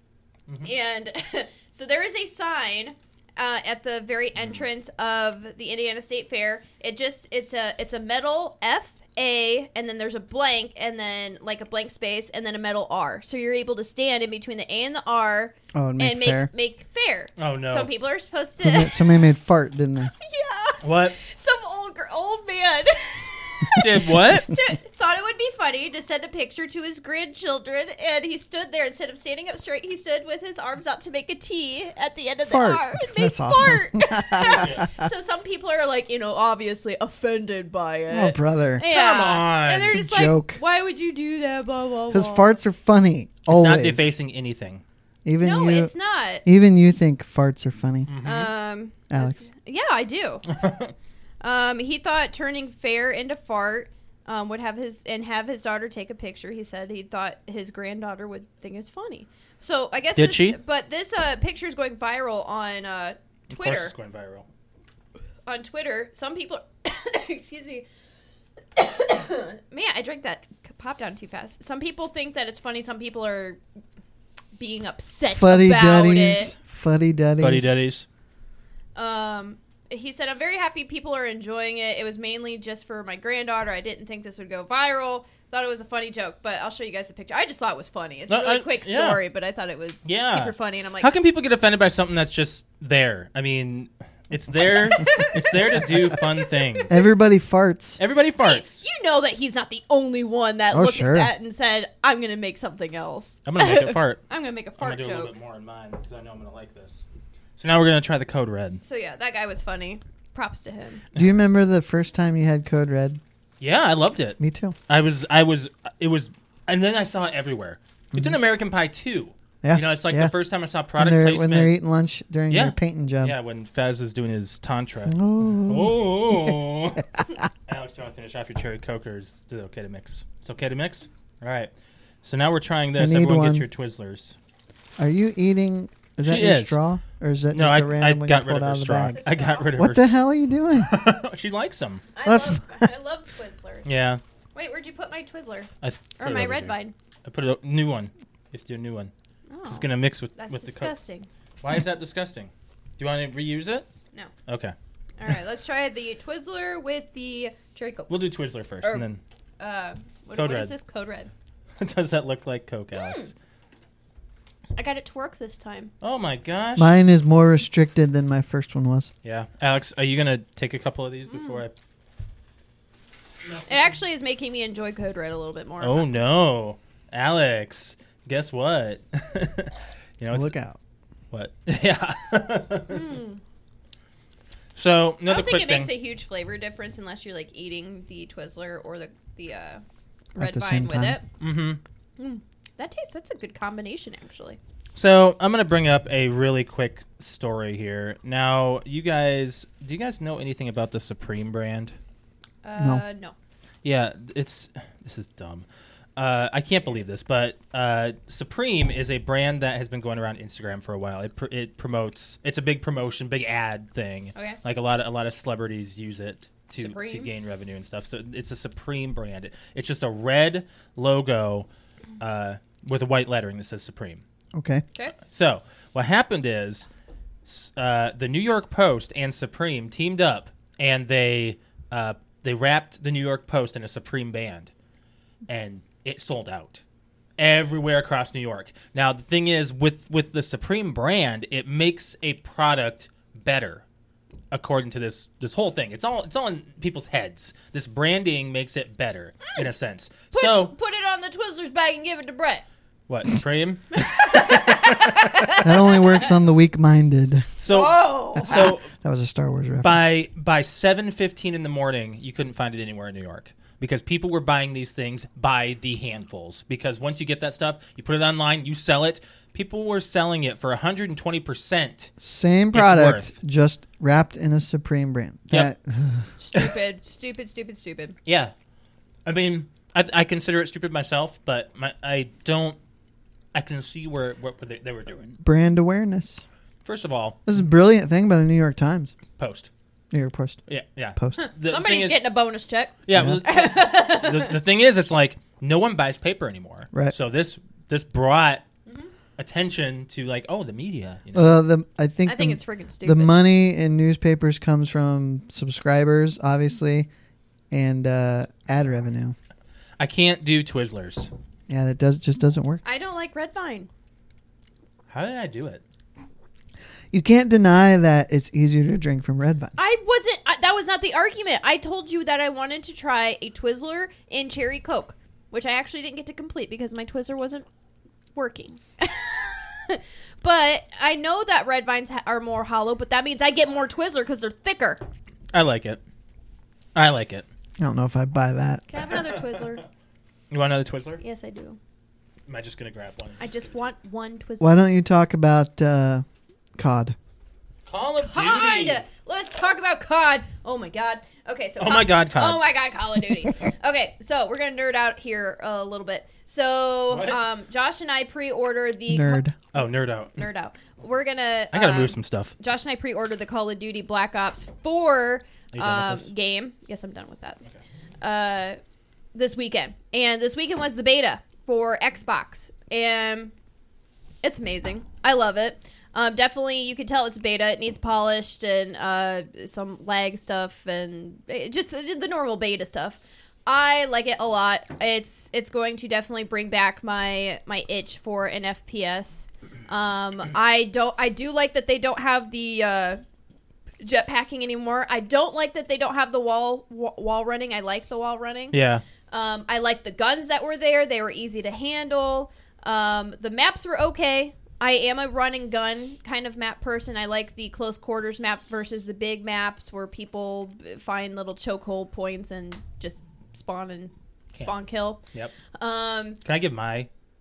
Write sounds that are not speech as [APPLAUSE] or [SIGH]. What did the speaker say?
Mhm. and [LAUGHS] so there is a sign uh, at the Mm-hmm. very entrance of the Indiana State Fair. It just it's a it's a metal F A, and then there's a blank, and then like a blank space, and then a metal R. So you're able to stand in between the A and the R Oh, and make and make fair. [LAUGHS] make fair. Oh no. Some people are supposed to. [LAUGHS] Somebody- [LAUGHS] Somebody made fart, didn't they? yeah. What? Some old gr- old man. [LAUGHS] Did [LAUGHS] what? to, thought it would be funny to send a picture to his grandchildren, and he stood there instead of standing up straight. He stood with his arms out to make a T at the end of Fart. the [LAUGHS] R. It made That's awesome. [LAUGHS] fart. [LAUGHS] so some people are like, you know, obviously offended by Oh, it. [LAUGHS] brother. yeah. Come on. and they're It's a just like, joke. why would you do that? Blah blah. Because blah. farts are funny. It's Always. not defacing anything. [LAUGHS] Even No, you. it's not. Even you think farts are funny. Mm. Um, Alex. this- Yeah, I do. Um, he thought turning fair into fart um, would have his and have his daughter take a picture. He said he thought his granddaughter would think it's funny. So I guess Did this, she? But this uh, picture is going viral on uh, Of course Twitter. it's going viral. On Twitter, some people. [COUGHS] excuse me. [COUGHS] Man, I drank that c- pop down too fast. Some people think that it's funny. Some people are being upset Fuddy about it. duddies. Fuddy duddies. Buddy Duddies. Um, he said, I'm very happy people are enjoying it. It was mainly just for my granddaughter. I didn't think this would go viral. Thought it was a funny joke, but I'll show you guys a picture. I just thought it was funny. It's a No, really I- quick yeah. story, but I thought it was Yeah. super funny. And I'm like, [LAUGHS] How can people get offended by something that's just there? I mean, [LAUGHS] it's there. it's there to do fun things. Everybody farts. Everybody Hey, farts. you know that he's not the only one that Oh, looked at sure. that and said, I'm going to make something else. I'm [LAUGHS] gonna make it fart. I'm going to make a I'm fart gonna do a little joke. bit more in mine because I know I'm gonna like this. So now we're gonna try the code red. So, yeah, that guy was funny. Props to him. Do you remember the first time you had Code Red? Yeah, I loved it. Me too. I was, I was, it was, and then I saw it everywhere. It's an American Pie too. Mm-hmm. Yeah. You know, it's like yeah. the first time I saw when product they're, when placement. they're eating lunch during Yeah. their painting job. yeah, when Faz was doing his tantra. Oh. Oh. [LAUGHS] Alex, do you want to finish off your cherry coke or is it okay to mix? It's okay to mix? All right. So now we're trying this. need Everyone one. get your Twizzlers. Are you eating? Is that She your is. straw, or is that No, just I, a I random one you got rid pulled of out her of the straw. bag? I got rid of What the hell are you [LAUGHS] doing? her. she likes them. I, That's [LAUGHS] love, fine. I love Twizzler. Yeah. Wait, where'd you put my Twizzler? I s- put Or it my over red here. vine? I put a new one. You have to do a new one. Oh, It's going to mix with, that's with the coke. disgusting. Why is that disgusting? Do you want to reuse it? No. Okay. All right, let's try the Twizzler with the cherry coke. We'll do Twizzler first, Or- and then [LAUGHS] Uh, what, Code what Red. is this? Code red. does that look like Coke, Hmm. Alex? I got it to work this time. Oh my gosh. Mine is more restricted than my first one was. yeah, Alex, are you gonna take a couple of these before I? It actually is making me enjoy Code Red a little bit more. Oh no, Alex! Guess what? [LAUGHS] you know, it's- Look out. what? [LAUGHS] Yeah. Mm. so I another don't think quick it thing. makes a huge flavor difference unless you're like eating the Twizzler or the the uh, At red the vine same with time. it. mm-hmm. That tastes. That's a good combination, actually. So I'm gonna bring up a really quick story here. Now, you guys, do you guys know anything about the Supreme brand? Uh, no. Yeah, it's this is dumb. Uh, I can't believe this, but uh, Supreme is a brand that has been going around Instagram for a while. It pr- it promotes. It's a big promotion, big ad thing. Okay. Like a lot of a lot of celebrities use it to to Supreme? gain revenue and stuff. So it's a Supreme brand. It- it's just a red logo uh, with a white lettering that says Supreme. Okay. Okay. So what happened is s- uh, the New York Post and Supreme teamed up, and they uh, they wrapped the New York Post in a Supreme band, and it sold out everywhere across New York. Now the thing is with with the Supreme brand, it makes a product better according to this this whole thing. It's all it's all in people's heads. This branding makes it better in a sense. Put, So put it on the Twizzlers bag and give it to Brett. what Supreme? That only works on the weak minded. So Oh. so That was a Star Wars reference. by by 7:15 in the morning you couldn't find it anywhere in New York because people were buying these things by the handfuls because once you get that stuff you put it online you sell it people were selling it for 120% Same It's product, worth. just wrapped in a Supreme brand. Yep. That- [LAUGHS] stupid. Stupid. Stupid. Stupid. yeah i mean i, I consider it stupid myself but my, i don't i can see where what they, they were doing brand awareness. first of all This is a brilliant thing by the New York Times, post New York Post. yeah yeah Post. The Somebody's thing is- getting a bonus check. [LAUGHS] yeah, Yeah. well, the, the thing is, it's like no one buys paper anymore. Right. So this this brought Mm-hmm. attention to like oh the media. You know? Uh, the I think I think the, it's freaking stupid. the money in newspapers comes from subscribers, obviously, and uh, ad revenue. I can't do Twizzlers. Yeah, that does just doesn't work. I don't like red vine. How did I do it? You can't deny that it's easier to drink from Red Vine. I wasn't. I, that was not the argument. I told you that I wanted to try a Twizzler and cherry Coke, which I actually didn't get to complete because my Twizzler wasn't working. [LAUGHS] but I know that red vines ha- are more hollow, but that means I get more Twizzler because they're thicker. I like it. I like it. I don't know if I buy that. Can I have another [LAUGHS] Twizzler? You want another Twizzler? Yes, I do. Am I just gonna grab one? I just want one Twizzler. Why don't you talk about uh, COD? Call of COD. Duty. Let's talk about COD. Oh my god. Okay, so Oh my God, COD. Oh my god, Call of [LAUGHS] Duty. okay, so we're gonna nerd out here a little bit. So What? um, Josh and I pre-order the Nerd. Oh, nerd out. nerd out. We're gonna. I gotta um, move some stuff. Josh and I pre-ordered the Call of Duty Black Ops Four Are you done um, with this? game. Yes, I'm done with that. Uh, this weekend, and this weekend was the beta for Xbox, and it's amazing. I love it. Um, definitely, you can tell it's beta. It needs polished and uh, some lag stuff, and it, just the the normal beta stuff. I like it a lot. It's it's going to definitely bring back my my itch for an FPS. Um, I don't. I do like that they don't have the uh, jetpacking anymore. I don't like that they don't have the wall wa- wall running. I like the wall running. Yeah. Um, I like the guns that were there. They were easy to handle. Um, the maps were okay. I am a run and gun kind of map person. I like the close quarters map versus the big maps where people find little chokehold points and just spawn and spawn kill. Yep. Um, Can I give my